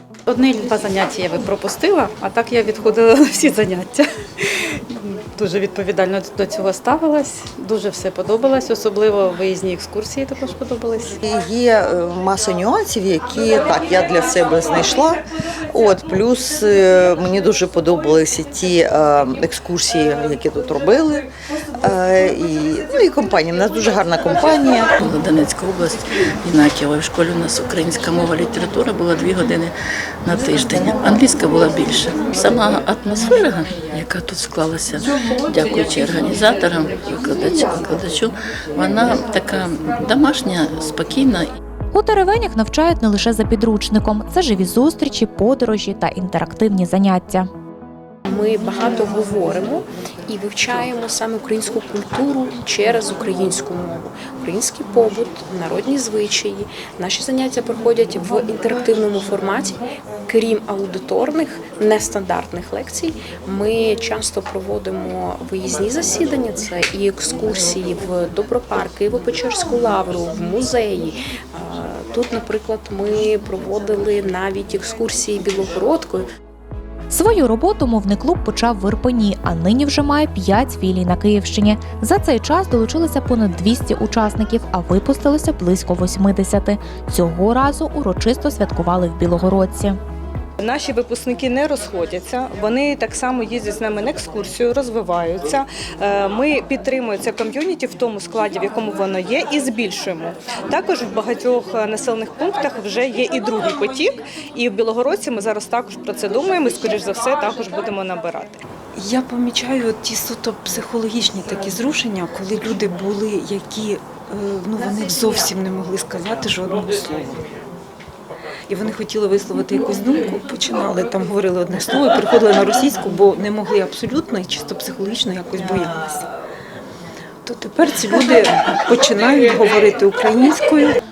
Одне-два заняття я би пропустила, а так я відходила на всі заняття. Дуже відповідально до цього ставилась, дуже все подобалось, особливо виїзні екскурсії також подобались. Є е, маса нюансів, які так я для себе знайшла. От плюс е, мені дуже подобалися ті е, екскурсії, які тут робили. І, ну і компанія. У нас дуже гарна компанія. Донецька область, Інаківа. В школі у нас українська мова, література була дві години на тиждень. Англійська була більше. Сама атмосфера, яка тут склалася, дякуючи організаторам, викладачу, викладачу, вона така домашня, спокійна. У Теревенях навчають не лише за підручником, це живі зустрічі, подорожі та інтерактивні заняття. Ми багато говоримо і вивчаємо саме українську культуру через українську мову, український побут, народні звичаї. Наші заняття проходять в інтерактивному форматі. Крім аудиторних нестандартних лекцій, ми часто проводимо виїзні засідання. Це і екскурсії в Добропарк, Києво-Печерську лавру, в музеї. Тут, наприклад, ми проводили навіть екскурсії Білогородкою. Свою роботу мовний клуб почав в Ірпені, а нині вже має 5 філій на Київщині. За цей час долучилося понад 200 учасників, а випустилося близько 80. Цього разу урочисто святкували в Білогородці. Наші випускники не розходяться. Вони так само їздять з нами на екскурсію, розвиваються. Е, Ми підтримуємо це ком'юніті в тому складі, в якому воно є, і збільшуємо. Також в багатьох населених пунктах вже є і другий потік. І в Білогородці ми зараз також про це думаємо. і, Скоріш за все, також будемо набирати. Я помічаю ті суто психологічні такі зрушення, коли люди були, які е, ну вони зовсім не могли сказати жодного слова. І вони хотіли висловити якусь думку, починали там говорили одне слово, і переходили на російську, бо не могли абсолютно і чисто психологічно якось боялися. То тепер ці люди починають говорити українською.